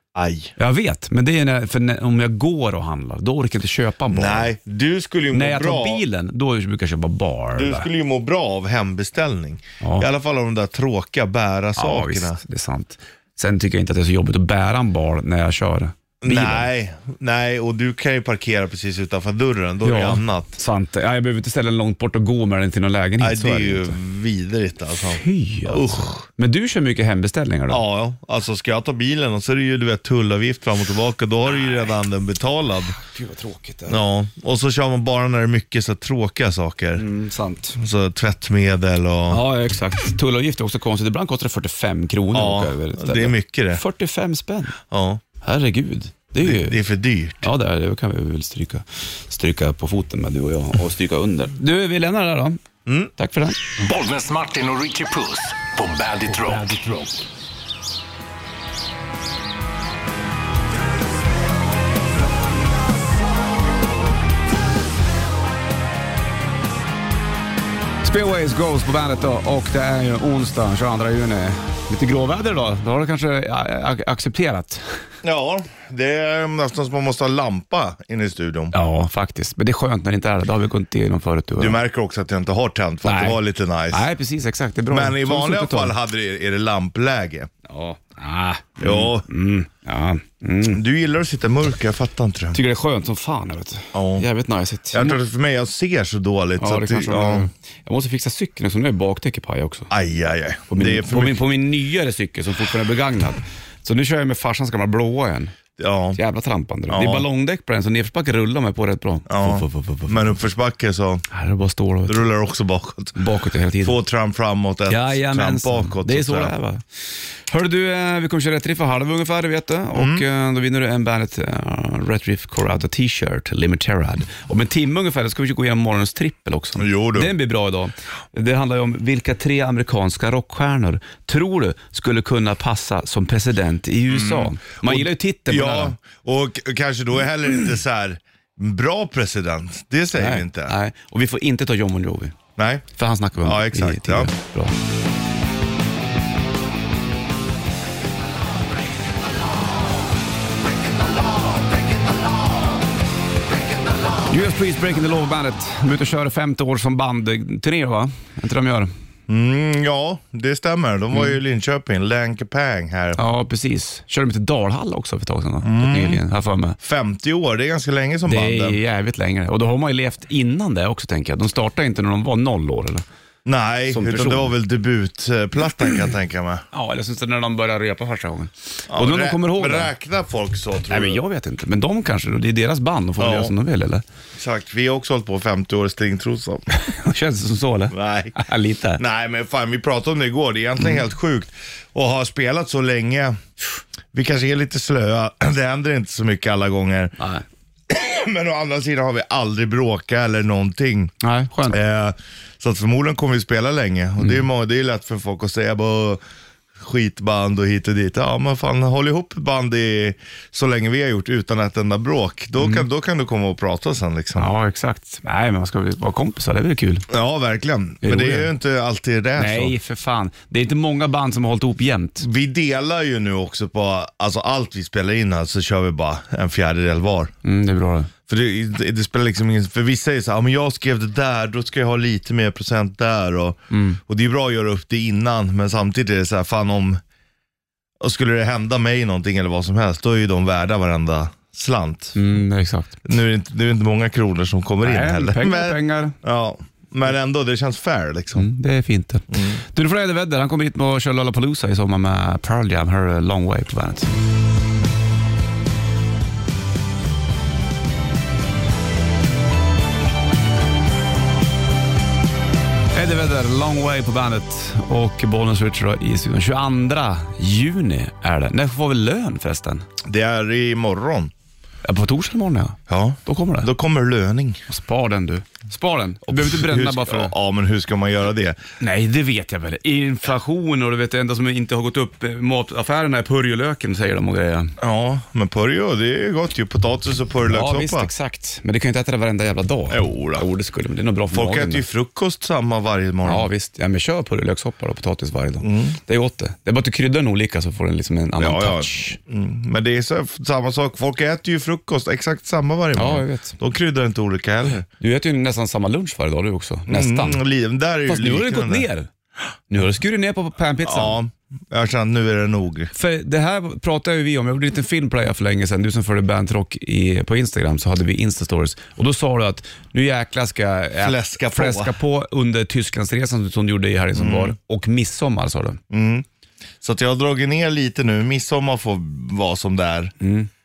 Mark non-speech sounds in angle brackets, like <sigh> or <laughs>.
Aj. Jag vet, men det är när, för när, om jag går och handlar, då orkar jag inte köpa en bar. Nej, du skulle ju må När jag bra. tar bilen, då brukar jag köpa bar. Du skulle ju må bra av hembeställning. Ja. I alla fall av de där tråkiga bära ja, sakerna. visst, det är sant. Sen tycker jag inte att det är så jobbigt att bära en bar när jag kör bilen. Nej, nej, och du kan ju parkera precis utanför dörren, då är det Ja, <laughs> annat. Sant. Ja, jag behöver inte ställa den långt bort och gå med den till någon lägenhet. Nej, så det är är ju inte. vidrigt alltså. Fy alltså. Usch. Men du kör mycket hembeställningar då? Ja, alltså ska jag ta bilen och så är det ju du vet, tullavgift fram och tillbaka, då har du ju redan den betalad. Gud vad tråkigt det Ja, och så kör man bara när det är mycket så här tråkiga saker. Mm, sant. Så tvättmedel och... Ja, Ja, exakt. Tullavgift är också konstigt. Ibland kostar det 45 kronor att åka över ett ställe. det är mycket det. 45 spänn. Ja, Herregud. Det är ju... det är för dyrt. Ja, det, är det. det kan vi väl stryka, stryka på foten med du och jag och stryka under. Du, vi lämnar det där då. Mm. Tack för den. Bollnäs Martin och Richie Puss på Bandit Rock. Spillways Ghost på bandet då och det är ju onsdag 22 juni. Lite gråväder idag, det har du kanske a- a- accepterat? Ja, det är nästan som man måste ha lampa inne i studion. Ja, faktiskt. Men det är skönt när det inte är det. Det har vi gått igenom förut du och Du jag. märker också att jag inte har tänt för att det Nej. var lite nice. Nej, precis. Exakt. Det är bra. Men i Så vanliga slutet av. fall hade det, är det lampläge. Ja. Ah. Ja, Mm. ja. Mm. du gillar att sitta i mörker, jag fattar inte det. Tycker det är skönt som fan. Jag vet. Ja. Jävligt najsigt. Jag tror att för mig, jag ser så dåligt. så Ja, det att kanske ja. ja. Jag måste fixa cykeln också. Nu är bakdäcket paj också. Aj, aj, aj. På min, det är för på, min, mycket. på min nyare cykel som fortfarande är begagnad. Så nu kör jag med farsans gamla blåa igen. Ja. Jävla trampande. då. Ja. Det är ballongdäck på den, så nedförsbacke rullar mig på rätt bra. Ja. Fuff, fuff, fuff, fuff. Men uppförsbacke så Här är det bara stål och rullar det också bakåt. bakåt hela tiden. Två tramp framåt, ett tramp Mm. Jajamensan, bakåt. det är så så att det säga. är va. Hörru du, eh, vi kommer köra rätt riff för halv ungefär, det vet du. Och Mm. eh, då vinner du en Bandet uh, Rätt Riff Corrado t-shirt, Limiterad. Om en timme ungefär så ska vi gå igenom morgonens trippel också. Jo, du. Den blir bra idag. Det handlar ju om vilka tre amerikanska rockstjärnor tror du skulle kunna passa som president i USA? Man gillar ju titeln på den Mm. Ja, här. och k- kanske då är heller inte så här bra president. Det säger vi inte. Nej. Nej, och vi får inte ta John Bon Jovi. För han snackar vi om Ja, i- exakt, tidigare. Bra. US Police Breaking the Law bandet. De är ute och kör femte år som band. eh, Turné va? Är inte de gör? Mm, ja, det stämmer. De var ju i Linköping, Lankepang här. Mm. Ja, precis. Körde de till Dalhalla också för ett tag sedan va? Mm. Nyligen, har jag för mig. 50 år, det är ganska länge som Det är banden. jävligt längre. Och då har man ju levt innan det också tänker jag. De startade inte när de var noll år eller? Nej, som utan person. det var väl debutplattan kan jag tänka mig. Ja, eller syns det när de började repa första gången. <clears throat> Ja, och då rä- de kommer ihåg men det. Räknar folk så tror Nej, men jag vet inte. Men de kanske, det är deras band, de får väl Ja. göra som de vill eller? <laughs> du? Exakt, vi har också hållit på 50 år i stringtrosa. Känns det som så eller? Nej. <laughs> Lite. Nej, men fan vi pratade om det igår. Det är egentligen Mm. helt sjukt och har spelat så länge. Vi kanske är lite slöa. <clears throat> Det händer inte så mycket alla gånger. <clears throat> Nej. Men å andra sidan har vi aldrig bråkat eller någonting. Nej, skönt. Mm. Eh, så att förmodligen kommer vi spela länge. Och det är, ju må- det är lätt för folk att säga bara skitband och hit och dit. Ja, men fan håll ihop band i, så länge vi har gjort utan ett enda bråk. Då kan, då kan du komma och prata sen liksom. Mm. Ja, Ja, exakt. Nej, men man ska väl vara kompisar, det är väl kul. verkligen. Men det är roligare. ju inte alltid det är så. Nej, för fan. Det är inte många band som har hållit ihop jämt. Vi delar ju nu också på, alltså allt vi spelar in här så kör vi bara en fjärdedel var. Mm, det är bra det. För det, det, det spelar liksom ingen, för vissa är så här, "Ja, men jag skrev det där, då ska jag ha lite mer procent där och, Mm. och det är bra att göra upp det innan, men samtidigt är det så här, fan om, och skulle det hända mig någonting eller vad som helst, då är ju de värda varenda slant. Mm, exakt. Nu är det inte, det är inte många kronor som kommer in heller. Nej, pengar men, är pengar. Ja, men ändå, det känns fair liksom. Mm, det är fint det. Du, nu får du Eddie Vedder. Han kommer hit och kör Lollapalooza i sommar med Pearl Jam. Här är Long Way på bandet. Eddie Vedder, Long Way på bandet och Bollnäs Richard i studion. 22 juni är det. När får vi lön förresten? Det är imorgon. Ja, På torsdag imorgon ja. Ja. Då kommer det. Då kommer löning. Spar den du. Spar den. Du behöver inte Hur bränna ska- bara för det. Ja, men hur ska man göra det? Nej, det vet jag väl. Inflation och du vet, det enda som inte har gått upp, eh, mataffärerna är purjolöken säger de och grejer. Ja, men purjo, det är gott ju. Potatis och purjolökssoppa. exakt. Men du kan ju inte äta det varenda jävla dag. Jo då. Jo, det skulle men det är nog bra för Folk magen. äter ju frukost samma varje morgon. Ja, visst. Ja, men kör purjolökssoppa och potatis varje dag. Det är gott det. Det är bara att du kryddar den olika så får den liksom en annan Mm. Ja, ja. touch. Mm, men det är så, samma sak. Folk äter ju frukost exakt samma varje Ja, morgon. jag vet. De kryddar inte olika heller. Du äter ju nästan samma lunch varje dag du också. Nästan. Mm, liv, där är ju Fast nu har det gått liknande. ner. liksom. Nu har du skurit ner på panpizzan. Ja, jag känner nu är det nog. För det här pratade ju vi om, jag gjorde en liten film på det här för länge sedan. Du som följer Bandrock i, på Instagram så hade vi Instastories. Och då sa du att nu jäklar ska jag ä- Fläska på. Mm. fläska på under Tysklandsresan som du gjorde i helgen som var. Och midsommar sa du. Så att jag har dragit ner lite nu. Midsommar får vara som det är. Mm.